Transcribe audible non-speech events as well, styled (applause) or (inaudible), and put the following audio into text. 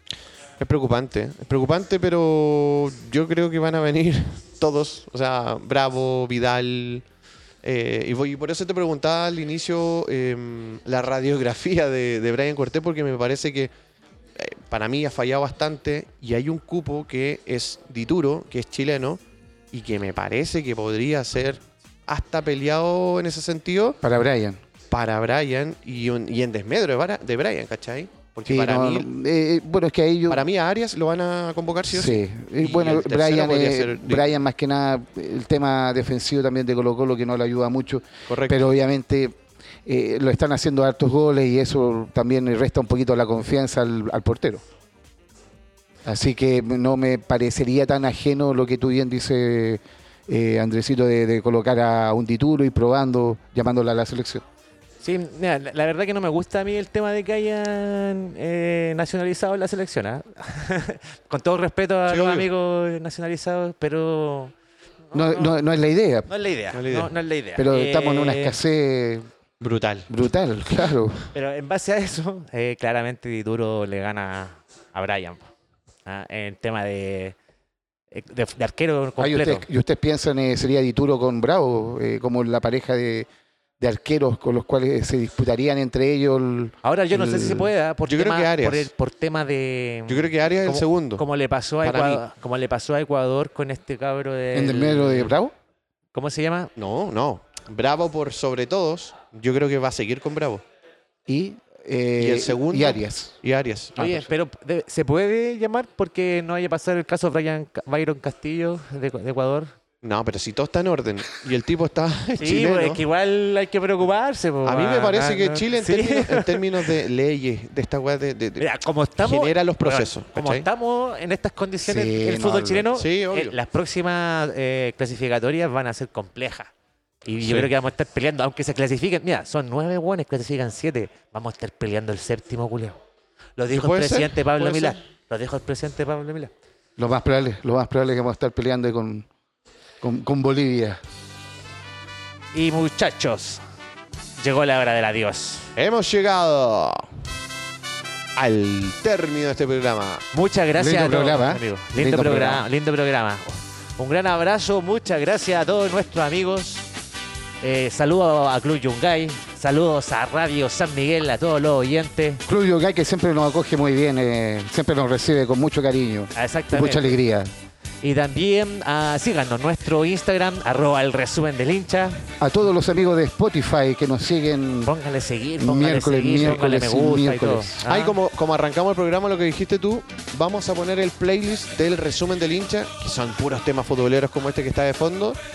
Es preocupante, es preocupante, pero yo creo que van a venir (laughs) todos, o sea, Bravo, Vidal. eh, y, voy- y por eso te preguntaba al inicio em, la radiografía de, de Brian Cortés, porque me parece que eh, para mí ha fallado bastante y hay un cupo que es Dituro, que es chileno, y que me parece que podría ser hasta peleado en ese sentido Para Brian. para Brian y, un- y en desmedro de, Bara- de Brian, ¿cachai? Porque Sí, para no, mí no, eh, eh, bueno, es que ahí yo. para mí a Arias lo van a convocar sí o sí. Sí, Eh, Y bueno, el tercero Brian, podría eh, ser- Brian más que nada, el tema defensivo también de Colo Colo que no le ayuda mucho, Correcto. pero obviamente eh, lo están haciendo hartos goles y eso también resta un poquito la confianza al, al portero. Así que no me parecería tan ajeno lo que tú bien dices, eh, Andresito, de, de colocar a un titulo y probando, llamándola a la selección. Sí, mira, la, la verdad que no me gusta a mí el tema de que hayan eh, nacionalizado en la selección. ¿ah? (laughs) Con todo respeto a Sí, los obvio. amigos nacionalizados, pero No, no- no es la idea, no es la idea. No No es la idea. no es la idea. pero estamos en una Eh, escasez Brutal. brutal, claro. Pero en base a eso, eh, claramente Dituro le gana a Brian. po. Ah, En tema de, eh, de, de arquero Ah, ¿y, completo. ustedes, y ustedes piensan eh, sería Dituro con Bravo, eh, como la pareja de, de arqueros con los cuales se disputarían entre ellos? el- Ahora yo no sé si se el- pueda por Yo creo tema, que Arias. por, el- por tema de Yo creo que Arias es el Como- segundo. como le pasó a para Ecuador, como le pasó a Ecuador con este cabro de ¿En el medio de Bravo? ¿Cómo se llama? No, no. Bravo por sobre todos. Yo creo que va a seguir con Bravo. Y, eh, ¿Y el segundo? y Arias. Y Arias. Oye, pero de- ¿se puede llamar porque no haya pasado el caso Brian Ca- Byron Castillo de, de Ecuador? No, pero si todo está en orden y el tipo está (laughs) Sí, (laughs) chileno. pues, es que igual hay que preocuparse. po, A mí me ah, parece ah, que no. Chile, en, Sí. términos, eh, en términos de leyes, de esta weá, de, de- de- (laughs) Mira, como estamos, genera los bueno, procesos. como ¿cachai? estamos en estas condiciones, Sí, el no, fútbol lo- chileno, sí, eh, obvio. las próximas eh, clasificatorias van a ser complejas. Y Sí. yo creo que vamos a estar peleando, aunque se clasifiquen. Mira, son nueve buenos, clasifican siete. Vamos a estar peleando el séptimo, culeo. Lo dijo el puede ser, presidente Pablo puede Milá. ser. Lo dijo el presidente Pablo Milá. Lo más probable, lo más probable es que vamos a estar peleando con, con, con Bolivia. Y muchachos, llegó la hora del adiós. Hemos llegado al término de este programa. Muchas gracias Lindo a todos, programa, ¿eh? amigos. Lindo, Lindo programa, programa. lindo programa. Un gran abrazo, muchas gracias a todos nuestros amigos. Eh, saludos a Club Yungay, saludos a Radio San Miguel, a todos los oyentes. Club Yogay que siempre nos acoge muy bien, eh, siempre nos recibe con mucho cariño y Ah, Exactamente. mucha alegría. Y también ah, síganos nuestro Instagram, arroba el resumen del hincha. A todos los amigos de Spotify que nos siguen Póngale seguir, póngale Miércoles, seguir, miércoles, póngale me gusta miércoles. y todo. Ahí Ah, como, como arrancamos el programa, lo que dijiste tú, vamos a poner el playlist del resumen del hincha, que son puros temas futboleros como este que está de fondo,